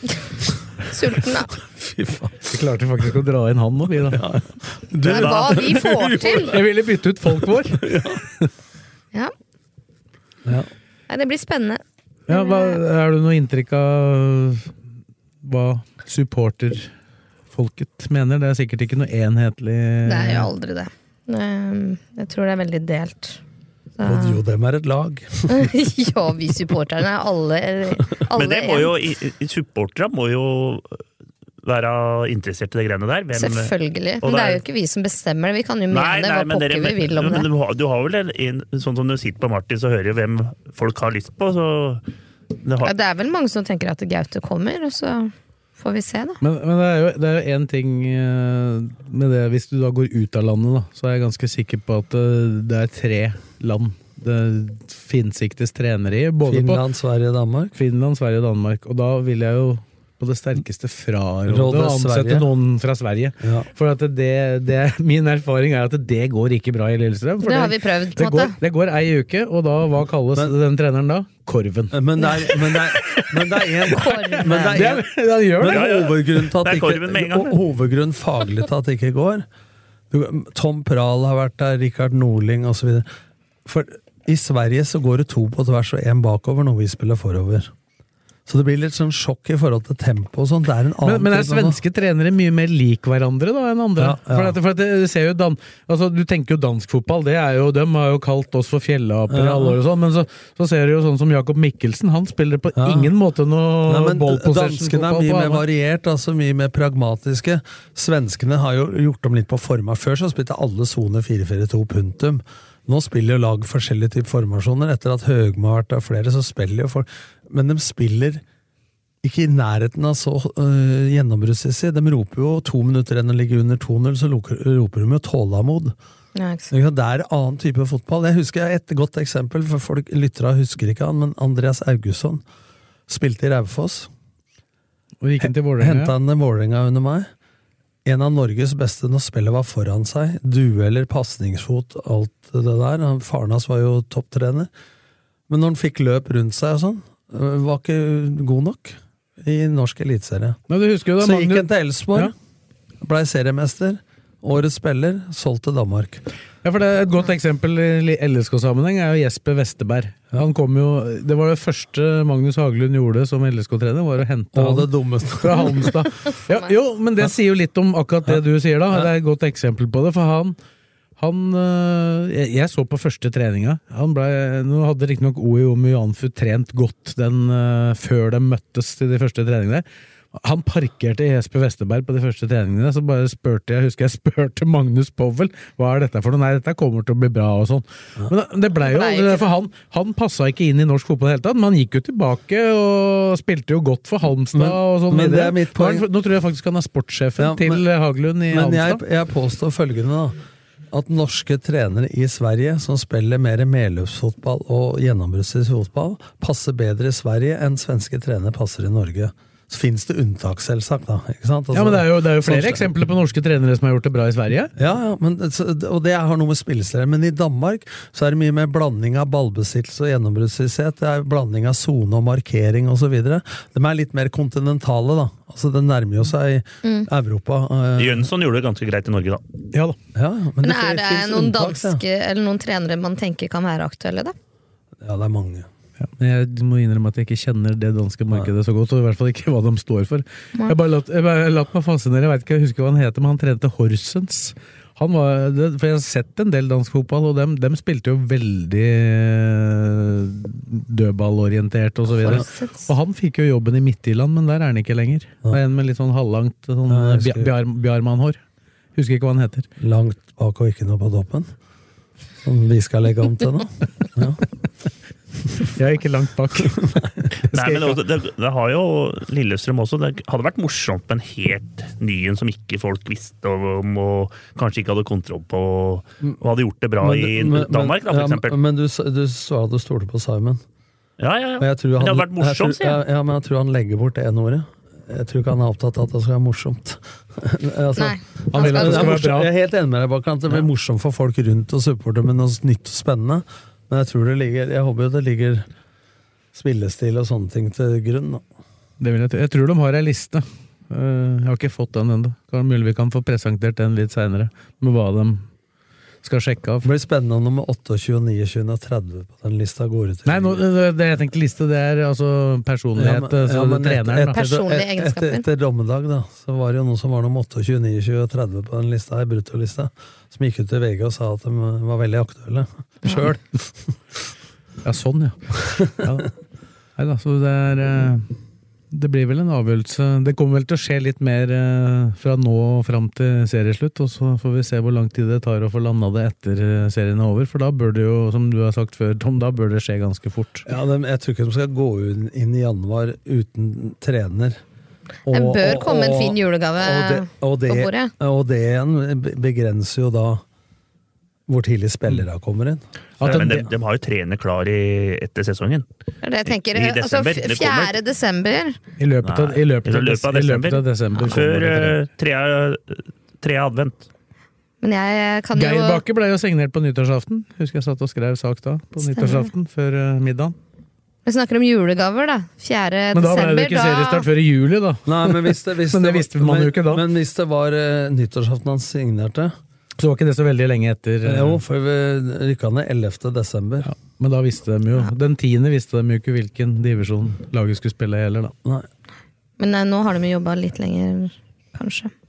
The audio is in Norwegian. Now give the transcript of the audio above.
Sulten, da. Fy faen. Vi klarte faktisk å dra inn han nå, vi, da. Det er hva vi får til! Jeg ville bytte ut folk vår. Ja. Ja. Nei, det blir spennende. Ja, hva, er du noe inntrykk av eh, hva supporterfolket mener? Det er sikkert ikke noe enhetlig Det er jo aldri det. Um, Jeg tror det er veldig delt. Og jo, Så- dem er et lag. ja, vi supporterne er alle, alle Men det må en. jo, i- i- supporterne må jo være interessert i de greiene der. Hvem- Selvfølgelig. og Men det er jo det ikke vi som bestemmer det. Vi kan jo mene Nei, nei, hva men pokker dere, vi vil om men det. du har- du har vel en, en- sånn som du sitter på Martin, så hører du hvem folk har lyst på, så det har, Ja, det er vel mange som tenker at Gaute kommer, og så får vi se, da. Men, men det er jo- det er jo én ting eh, med det Hvis du da går ut av landet, da, så er jeg ganske sikker på at eh, det er tre land det finsiktes trenere i. Både på Finland, Sverige, Danmark. Finland, Sverige og Danmark. Og da vil jeg jo på det sterkeste fraråde Råde å ansette Sverige. noen fra Sverige. Ja. For at det, det, min erfaring er at det går ikke bra i Lillestrøm. For Det har vi prøvd, på det, en går, måte. det går ei uke, og da hva kalles den treneren da? Korven. Eh, Men det er men det er- men det er en- Korven. men det Det, er en- er- det gjør men det! hovedgrunnen til at Det er ikke- korven med en gang. ho- hovedgrunnen faglig til at det ikke går Du- Tom Prahl har vært der, Rikard Norling osv. For i Sverige så går det to på tvers og én bakover når vi spiller forover. Så det blir litt sånn sjokk i forhold til tempo og sånn. Det er en annen Men, men er type nå. svenske trenere mye mer lik hverandre da enn andre? Ja, ja. For, at, for at det- du ser jo dan, altså, Du tenker jo dansk fotball, det er jo, dem har jo kalt oss for fjellaper i Ja. alle år og sånn, men så, så ser du jo sånn som Jakob Mikkelsen, han spiller på Ja. ingen måte noe Nei, men ball possession Danskene er mye mer variert, altså mye mer pragmatiske. Svenskene har jo gjort om litt på forma. Før så spilte alle soner 4-4-2, punktum. Nå spiller jo lag forskjellige typer formasjoner. Etter at Høgmo har vært der flere, så spiller jo folk Men de spiller ikke i nærheten av så øh, gjennombruddssissig. De roper jo to minutter enn å ligge under 2-0, så loker- roper de jo tålamod. Ja, ikke sant. Ikke sant? Det er en annen type fotball. Jeg husker jeg har et godt eksempel, for folk lyttere husker ikke han, men Andreas Augusson spilte i Raufoss. Og gikk inn til Vålerenga. Henta han til Vålerenga under meg. en av Norges beste når spillet var foran seg. Dueller, pasningsfot, alt det der. Han- Faren hans var jo topptrener. Men når han fikk løp rundt seg og sånn, øh, var ikke god nok i norsk eliteserie. Nei, du husker jo da Så gikk Magnus- han til Elsborg, blei seriemester, årets spiller, solgt til Danmark. Ja, for det er Et godt eksempel i LSK-sammenheng er jo Jesper Westerberg. Han kom jo, Det var det første Magnus Hagelund gjorde som LSK-trener, var å hente Og han det dummeste. fra Halmstad. Ja, jo, men det sier jo litt om akkurat det du sier, da. Det er et godt eksempel på det. For han, han øh, Jeg jeg så på første treninga. Han ble, nå hadde riktignok OI og Myanfu trent godt den, øh, før de møttes til de første treningene. Han parkerte Jesper Westerberg på de første treningene, så bare spurte jeg husker jeg spurte Magnus Powell hva er dette for noe. Nei, dette kommer til å bli bra og sånn. Men det blei jo Det ble aldri det, for han, han passa ikke inn i norsk fotball i det hele tatt, men han gikk jo tilbake og spilte jo godt for Halmstad Men- og sånn. men det videre. er mitt Nå er han- poeng. Nå tror jeg faktisk han er sportssjefen Ja, men- til Haglund i Men jeg, Halmstad. jeg påstår følgende, da. At norske trenere i Sverige, som spiller mer medløpsfotball og gjennombruddsfotball, passer bedre i Sverige enn svenske trenere passer i Norge. Så fins det unntak, selvsagt. da, ikke sant? ja, men det er jo, det er jo flere Sånn- eksempler på norske trenere som har gjort det bra i Sverige. Ja, ja men, så- og det har noe med spillestilen Men i Danmark så er det mye mer blanding av ballbesittelse og gjennombruddsvishet. Det er blanding av sone og markering osv. De er litt mer kontinentale, da. Altså, Det nærmer jo seg Mm. Europa. eh, Jønsson gjorde det ganske greit i Norge, da. Ja da. men Men det er det finnes noen unntak, ja. danske eller noen trenere man tenker kan være aktuelle, da? Ja, det er mange. Men jeg må innrømme at jeg ikke kjenner det danske markedet så godt, og i hvert fall ikke hva de står for. Nei. Jeg bare latt, jeg bare latt meg fascinere, jeg vet ikke, jeg husker hva han heter, men han trente Horsens. Han var, det- for jeg har sett en del dansk fotball, og dem, dem spilte jo veldig eh, dødballorientert og så videre. Horsens. Og han fikk jo jobben i Midtjylland, men der er han ikke lenger. Det er en med litt sånn halvlangt sånn, Nei, jeg bjar, husker- bjar, Bjarmann-hår. Husker ikke hva han heter. Langt bak og ikke noe på toppen. Som vi skal legge om til nå. Jeg er ikke langt bak. Nei, men det, det, det har jo Lillestrøm også. Det hadde vært morsomt med en helt ny en som ikke folk visste om, og kanskje ikke hadde kontroll på, og hadde gjort det bra Men- men- i Danmark, da, ja, for eksempel. Men du, s- du sa du stolte på Simon. Ja, ja, ja. Og jeg tror Men han, det hadde vært morsomt, jeg. sier Tror, jeg. ja, ja, men jeg tror han legger bort det n-ordet. Jeg tror ikke han er opptatt av at det skal være morsomt. altså, Nei, altså, Han vil at det skal er være morsomt. bra. Jeg er helt enig med deg, Bakke, at det blir morsomt for folk rundt og supportere med noe nytt og spennende. Men jeg tror det ligger Jeg håper jo det ligger spillestil og sånne ting til grunn. Da. Det vil jeg, tro. jeg tror de har ei liste. Eh, Jeg har ikke fått den ennå. Mulig vi kan få presentert den litt seinere, med hva de skal sjekke av. Det blir spennende om nummer 28, 29 og 30 på den lista går ut. Nei, nå, det det jeg tenkte liste, det er altså personlighet. Ja, men- altså ja, men et- treneren. da. et- et- Etter, etter dommedag da, så var det jo noen som var nummer 28, 29 og 30 på den lista, i bruttolista, som gikk ut til VG og sa at de var veldig aktuelle sjøl. Ja, sånn, ja. ja. Nei da, så det er eh, Det blir vel en avgjørelse. Det kommer vel til å skje litt mer eh, fra nå og fram til serieslutt, og så får vi se hvor lang tid det tar å få landa det etter eh, serien er over. For da bør det jo, som du har sagt før, Tom, da bør det skje ganske fort. Ja, de, jeg tror ikke de skal gå inn, inn i januar uten trener. Og- Det bør og- komme en og- fin julegave og det, på og det, bordet. og det igjen begrenser jo da hvor tidlig spillere kommer inn. Nei, men de, de har jo trener klar i, etter sesongen. Det er det jeg tenker. I- i Altså, desember, det 4. desember I løpet av, i løpet Nei, av, des, i løpet av desember. kommer Før det til det. eh, trea, trea advent. Men jeg kan Geir jo Bakke ble jo signert på nyttårsaften. Husker jeg satt og skrev sak da, på Stemmer. nyttårsaften før eh, middagen. Vi snakker om julegaver, da. 4. Men da ble det desember. ikke Da seriestart før i juli, da. Nei, men hvis det, hvis Men det var- visste man jo ikke da. Men, men hvis det var eh, nyttårsaften han signerte Så var ikke det så veldig lenge etter. eh, Jo, for vi rykka ned 11. desember. Men da visste de jo Den tiende visste de jo ikke hvilken divisjon laget skulle spille i heller, da. Men eh, nå har de jo jobba litt lenger, kanskje.